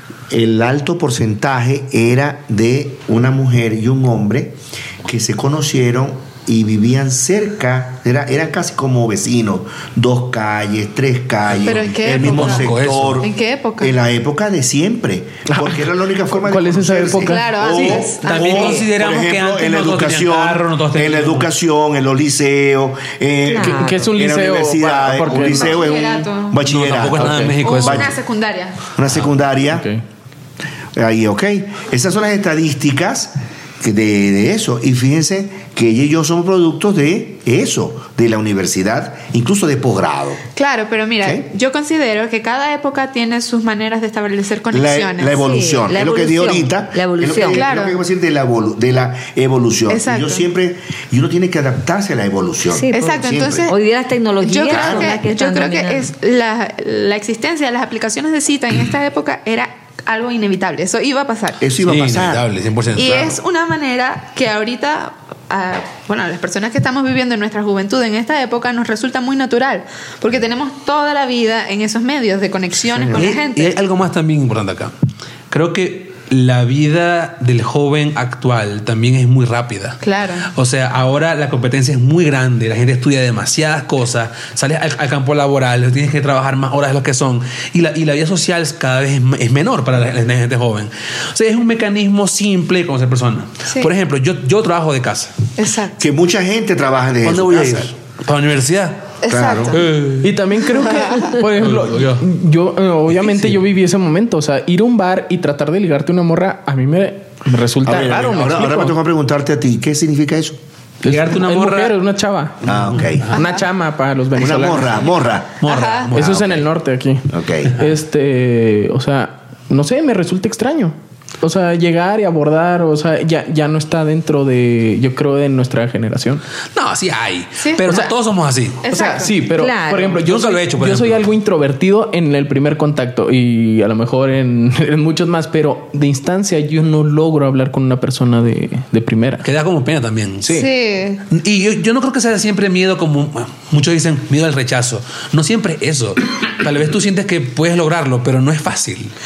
el alto porcentaje era de una mujer y un hombre que se conocieron y vivían cerca, era, eran casi como vecinos, dos calles, tres calles, ¿Pero en qué el mismo época? sector. ¿En qué época? En la época de siempre, porque era la única forma de ¿Cuál es esa conocerse. época? Oh, Claro, O- antes. o, También por consideramos que ejemplo, antes en la no todos tenían educación, carro, no todos en la tenían- educación, en los liceos, eh, Claro. ¿Qué- qué es un en la liceo? universidad, Bueno, porque- un liceo es Bachillerato. un No, bachillerato, tampoco es nada en Ok. México O eso. una secundaria. una secundaria. Ok. Ahí, ok. Esas son las estadísticas de, de eso. Y fíjense que ella y yo somos productos de eso, de la universidad, incluso de posgrado. Claro, pero mira, ¿Sí? yo considero que cada época tiene sus maneras de La, establecer e- conexiones. la evolución. Sí, la es lo que di evolución. ahorita. La evolución. Es lo que, es lo que Claro. iba a decir de la, evolu- de la evolución. Exacto. Y yo siempre, y uno tiene que adaptarse a la evolución. Sí, Exacto, Siempre. entonces Hoy día las tecnologías son yo creo las que, que yo están creo que dominando. es la, la existencia de las aplicaciones de cita en esta época era algo inevitable. Eso iba a pasar. Eso iba a Sí, pasar. inevitable, 100%. Y claro. es una manera que ahorita, ah, bueno, a las personas que estamos viviendo en nuestra juventud, en esta época, nos resulta muy natural, porque tenemos toda la vida en esos medios de conexiones con Y la hay- Y hay gente. algo más también importante acá. Creo que la vida del joven actual también es muy rápida. Claro. O sea, ahora la competencia es muy grande, la gente estudia demasiadas cosas, sales al, al campo laboral, tienes que trabajar más horas de lo que son, y la, y la vida social cada vez es, m- es menor para la, la gente joven. O sea, es un mecanismo simple de conocer personas. Sí. Por ejemplo, yo, yo trabajo de casa. Exacto. Que mucha gente trabaja desde ¿Cuándo su voy a ir? casa. ¿Para la universidad? Claro. Exacto. Y también creo que, por ejemplo, Yo. yo, eh, obviamente yo viví ese momento. O sea, ir a un bar y tratar de ligarte una morra, a mí me, me resulta A ver, raro. me ahora, ahora explico. me toca preguntarte a ti, ¿qué significa eso? Es- Ligarte una es morra. mujer, una chava. Ah, ok. Una chama para los Una venezolanos. morra, morra. Morra. morra. Eso es en el norte aquí. Ok. Este, o sea, no sé, me resulta extraño. O sea, llegar y abordar, o sea, ya, ya no está dentro de, yo creo, de nuestra generación. No, sí hay. Sí. Pero O sea, todos somos así. O sea, Exacto. sí, pero Claro. por ejemplo, yo, Nunca soy, lo he hecho, por yo soy ejemplo. algo introvertido en el primer contacto y a lo mejor en, en muchos más, pero de instancia yo no logro hablar con una persona de, de primera. Queda como pena también. Sí. Y yo, yo no creo que sea siempre miedo como bueno, muchos dicen miedo al rechazo. No siempre es eso. Tal vez tú sientes que puedes lograrlo, pero no es fácil.